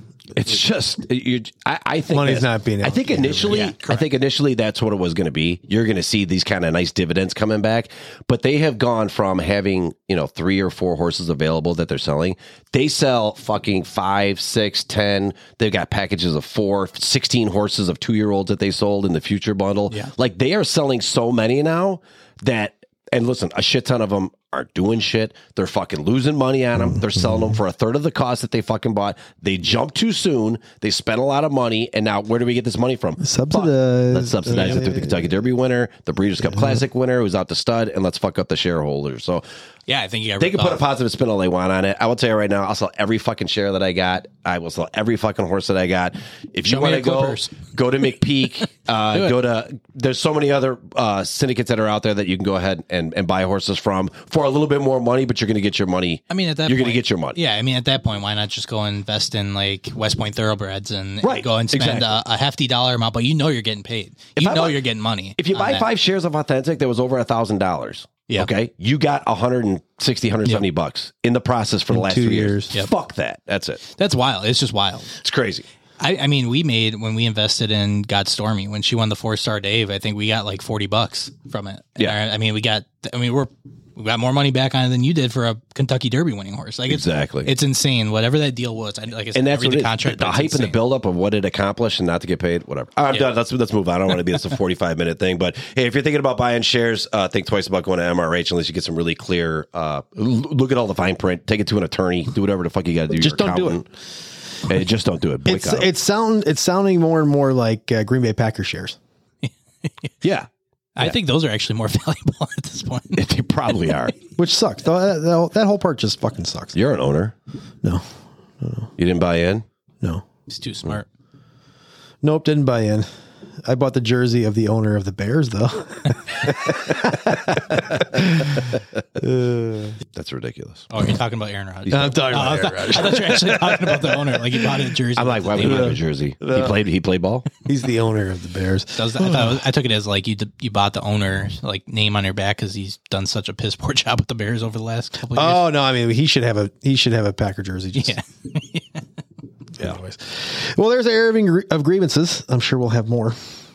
It's just you. I, I think Money's that- not being I think allocated. initially, I think initially that's what it was going to be. You're going to see these kind of nice dividends coming back, but they have gone from having you know three or four horses available that they're selling. They sell fucking five, six, ten. They've got packages of four, 16 horses of two year olds that they sold in the future bundle. Yeah. like they are selling so many now that. And listen, a shit ton of them aren't doing shit. They're fucking losing money on them. They're selling them for a third of the cost that they fucking bought. They jumped too soon. They spent a lot of money, and now where do we get this money from? Subsidized. Fuck. Let's subsidize it through the Kentucky Derby winner, the Breeders' Uh-huh. Cup Classic winner, who's out to stud, and let's fuck up the shareholders. So yeah, I think you got they can ripped put a off. positive spin all they want on it. I will tell you right now, I'll sell every fucking share that I got. I will sell every fucking horse that I got. If you me want to your go, Clippers. go to McPeak. Uh, go to. There's so many other uh, syndicates that are out there that you can go ahead and, and buy horses from for a little bit more money, but you're going to get your money. I mean, at that you're point- to get your money. Yeah, I mean, at that point, why not just go invest in like West Point Thoroughbreds and, and Right, go and spend exactly. a, a hefty dollar amount, but you know you're getting paid. you I know buy- you're getting money. If you on buy that. five shares of Authentic, that was over a thousand dollars. Yeah. Okay. You got 160, 170 bucks in the process for the last two three years. years. Yep. Fuck that. That's it. that's wild. It's just wild. It's crazy. I, I mean, we made when we invested in God Stormy when she won the four star Dave. I think we got like forty bucks from it. And Yeah. our- I mean, we got. I mean, we're we got more money back on it than you did for a Kentucky Derby winning horse. Like it's, Exactly. it's insane. Whatever that deal was, I, like I said, and that's I read what it the is. contract. The, but it's hype and the insane. buildup of what it accomplished and not to get paid, whatever. All right, I'm done. Let's let's move on. I don't want to be this a 45 minute thing, but hey, if you're thinking about buying shares, uh, think twice about going to MRH unless you get some really clear. Uh, l- look at all the fine print. Take it to an attorney. Do whatever the fuck you got to do. Just don't do do it. Hey, just don't do it. it's Boycott. it's sound it's sounding more and more like uh, Green Bay Packers shares. yeah, I think those are actually more valuable at this point. they probably are. Which sucks. Tho- That, that, whole- that whole part just fucking sucks. You're an owner. No, You didn't buy in. no, It's too smart. nope. Didn't buy in. I bought the jersey of the owner of the Bears though. That's ridiculous. Oh, you're talking about Aaron Uh, Rodgers. I'm talking Oh, I, thought, I thought you were actually talking about the owner. Like he bought a jersey. I'm like, why would he have a jersey? He played. He played ball. He's the owner of the Bears. I, was- I Hmm. thought it was- I took it as like you d- you bought the owner like name on your back because he's done such a piss poor job with the Bears over the last couple Uh, of years. Oh no, I mean he should have a he should have a Packer jersey. Just, Yeah. yeah. Anyways, well, there's our airing gr- of grievances. I'm sure we'll have more.